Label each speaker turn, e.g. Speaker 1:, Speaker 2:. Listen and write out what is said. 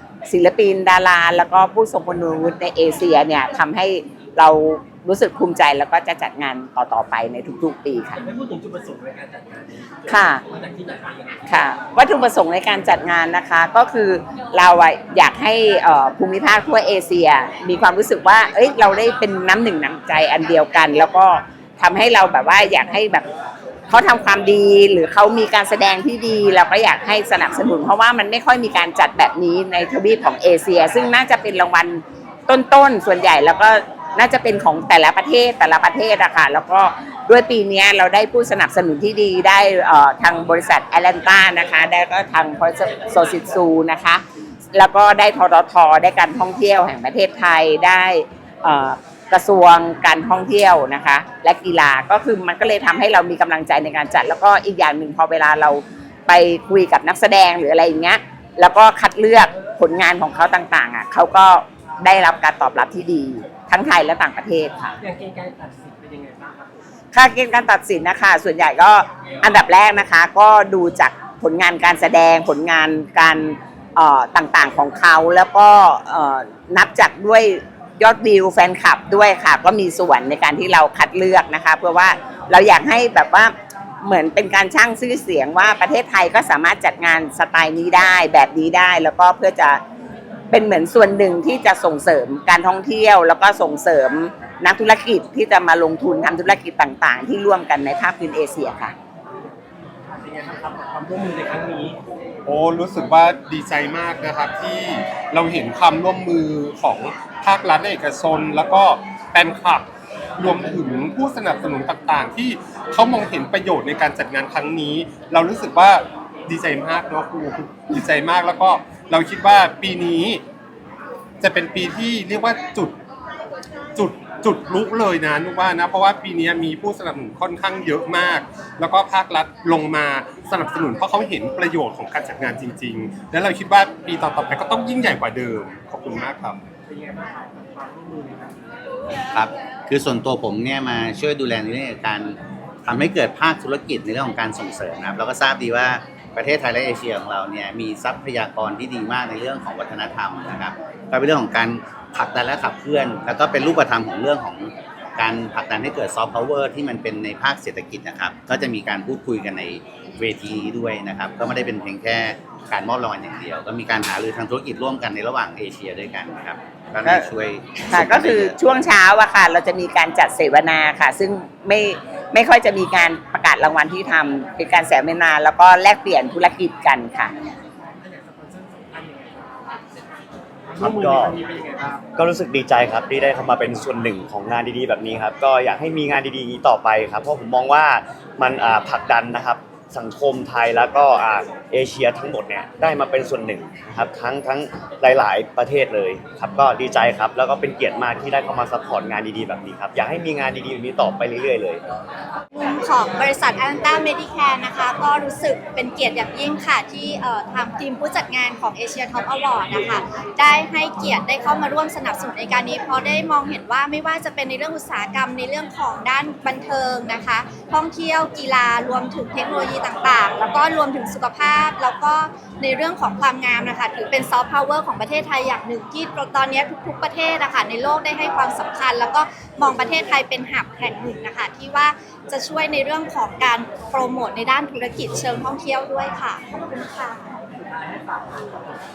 Speaker 1: ศิลปินดารา แล้วก็ผู้ทรงคุณวุฒิในเอเชียเนี่ยทำให้เรารู้สึกภูมิใจแล้วก็จะจัดงานต่อ ๆ ไปในทุก ๆ ปีค่ะ
Speaker 2: ไม่พูดถึงจุดประสงค์ในการจัดงานนี้
Speaker 1: ค่ะ
Speaker 2: มาจากที่ไหนมาอย่างไร
Speaker 1: ค่ะ วัตถุประสงค์ในการจัดงานนะคะก็คือเราอะอยากให้เอ่อภูมิภาคทั่วเอเชีย มีความรู้สึกว่า เอ้ยเราได้เป็นน้ำหนึ่งน้ำใจอันเดียวกัน แล้วก็ ทำให้เราแบบว่าอยากให้แบบเขาทำความดีหรือเขามีการแสดงที่ดีเราก็อยากให้สนับสนุน เพราะว่ามันไม่ค่อยมีการจัดแบบนี้ในทวีปของเอเชีย ซึ่งน่าจะเป็นรางวัลต้นๆส่วนใหญ่แล้วก็น่าจะเป็นของแต่ละประเทศแต่ละประเทศอะค่ะแล้วก็ด้วยปีเนี้ยเราได้ผู้สนับสนุนที่ดีได้เอ่อทางบริษัทแอตแลนตานะคะได้ก็ทางโซซิซูนะคะ แล้วก็ได้ทททได้การท่องเที่ยวแห่งประเทศไทยได้ กระทรวงการท่องเที่ยวนะคะ และกีฬาก็คือมันก็เลยทำให้เรามีกำลังใจในการจัด แล้วก็อีกอย่างหนึ่งพอเวลาเราไปคุยกับนักแสดงหรืออะไรอย่างเงี้ยแล้วก็คัดเลือกผลงานของเขาต่างๆอะเขาก็ได้รับการตอบรับที่ดี ทั้งไทยและต่างประเทศค่ะ
Speaker 2: อย่างเกณฑ์การตัดสินเป็นยังไงบ้างครับ
Speaker 1: ค่าเกณฑ์การตัดสินนะคะ ส่วนใหญ่ก็อันดับแรกนะคะ ก็ดูจากผลงานการแสดงผลงานการเอ่อต่างๆของเขาแล้วก็เอ่อนับจากด้วย ยอดวิวแฟนคลับด้วยค่ะ ก็มีส่วนในการที่เราคัดเลือกนะคะ เพื่อว่าเราอยากให้แบบว่าเหมือนเป็นการช่างชื่อเสียงว่าประเทศไทยก็สามารถจัดงานสไตล์นี้ได้แบบนี้ได้ แล้วก็เพื่อจะเป็นเหมือนส่วนหนึ่งที่จะส่งเสริมการท่องเที่ยว แล้วก็ส่งเสริมนักธุรกิจที่จะมาลงทุนทำธุรกิจต่าง ๆ ที่ร่วมกันในภาคพื้นเอเชียค่ะ
Speaker 2: เป็นยังไงครับกับความร่วมมือในครั้งนี้
Speaker 3: โอ้รู้สึกว่าดีใจมากนะครับที่เราเห็นความร่วมมือของภาครัฐและเอกชน แล้วก็แฟนคลับรวมถึงผู้สนับสนุนต่างๆ ที่เขามองเห็นประโยชน์ในการจัดงานครั้งนี้ เรารู้สึกว่าดีใจมากเนาะครูดีใจมากแล้วก็เราคิดว่าปีนี้ จะเป็นปีที่เรียกว่าจุดจุด จุดลุกเลยนะนุกว่านะเพราะว่าปีนี้มีผู้สนับสนุนค่อนข้างเยอะมาก แล้วก็ภาครัฐลงมาสนับสนุนเพราะเขาเห็นประโยชน์ของการจัดงานจริง ๆ แล้วเราคิดว่าปีต่อๆไปก็ต้องยิ่งใหญ่กว่าเดิมขอบคุณมากครับ
Speaker 2: เยังไงบ้างครับครั
Speaker 4: บ คือส่วนตัวผมเนี่ยมาช่วยดูแลในเรื่องการทำให้เกิดภาคธุรกิจในเรื่องของการส่งเสริมนะครับเราก็ทราบดีว่า ประเทศไทยและเอเชียของเราเนี่ยมีทรัพยากรที่ดีมากในเรื่องของวัฒนธรรมนะครับก็เป็นเรื่องของการผลักดันและขับเคลื่อน แล้วก็เป็นรูปธรรมของเรื่องของการผลักดันให้เกิดซอฟต์พาวเวอร์ที่มันเป็นในภาคเศรษฐกิจนะครับ ก็จะมีการพูดคุยกันในเวทีนี้ด้วยนะครับ ก็ไม่ได้เป็นเพียงแค่การมอบรางวัลอย่างเดียว ก็มีการหารือทางธุรกิจร่วมกันในระหว่างเอเชียด้วยกันนะครับก็ได้ช่วย
Speaker 1: ค่ะก็คือช่วงเช้าอะค่ะ เราจะมีการจัดเสวนาค่ะ ซึ่งไม่ไม่ค่อยจะมีการประกาศรางวัลที่ทำเป็นการเสวนาแล้วก็แลกเปลี่ยนธุรกิจกันค่ะ
Speaker 2: ถ้าอยากสปอนเซอร์สำคัญยังไงบ้างร่วมมือในครั้งนี้เป็นยังไงบ้าง
Speaker 5: ก็รู้สึกดีใจครับที่ได้เข้ามาเป็นส่วนหนึ่งของงานดีๆ แบบนี้ครับ ก็อยากให้มีงานดีๆอย่างนี้ต่อไปครับเพราะผมมองว่ามันอ่าผลักดันนะครับ สังคมไทยแล้วก็อ่าเอเชียทั้งหมดเนี่ยได้มาเป็นส่วนหนึ่งนะครับทั้งทั้งหลาย ๆ ประเทศเลยครับ ก็ดีใจครับ แล้วก็เป็นเกียรติมากที่ได้เข้ามาซัพพอร์ตงานดีๆแบบนี้ครับอยากให้มีงานดีๆแบบนี้ต่อไปเรื่อยๆเลย
Speaker 6: มุม ของบริษัท a n t a Medicare นะคะ ก็รู้สึกเป็นเกียรติอย่างยิ่งค่ะ ที่ทางทีมผู้จัดงานของ Asia Top Award นะคะ ได้ให้เกียรติได้เข้ามาร่วมสนับสนุนในการนี้ เพราะได้มองเห็นว่าไม่ว่าจะเป็นในเรื่องอุตสาหกรรมในเรื่องของด้านบันเทิงนะคะ ท่องเที่ยวกีฬารวมถึงเทคโนโลยีต่างๆ แล้วก็รวมถึงสุขภาพ แล้วก็ในเรื่องของความงามนะคะถือเป็นซอฟต์พาวเวอร์ของประเทศไทยอย่างหนึ่งที่ตอนนี้ทุกๆประเทศนะคะในโลกได้ให้ความสำคัญ แล้วก็มองประเทศไทยเป็นหับแห่งหนึ่งนะคะที่ว่าจะช่วยในเรื่องของการโปรโมทในด้านธุรกิจเชิงท่องเที่ยวด้วยค่ะขอบคุณค่ะ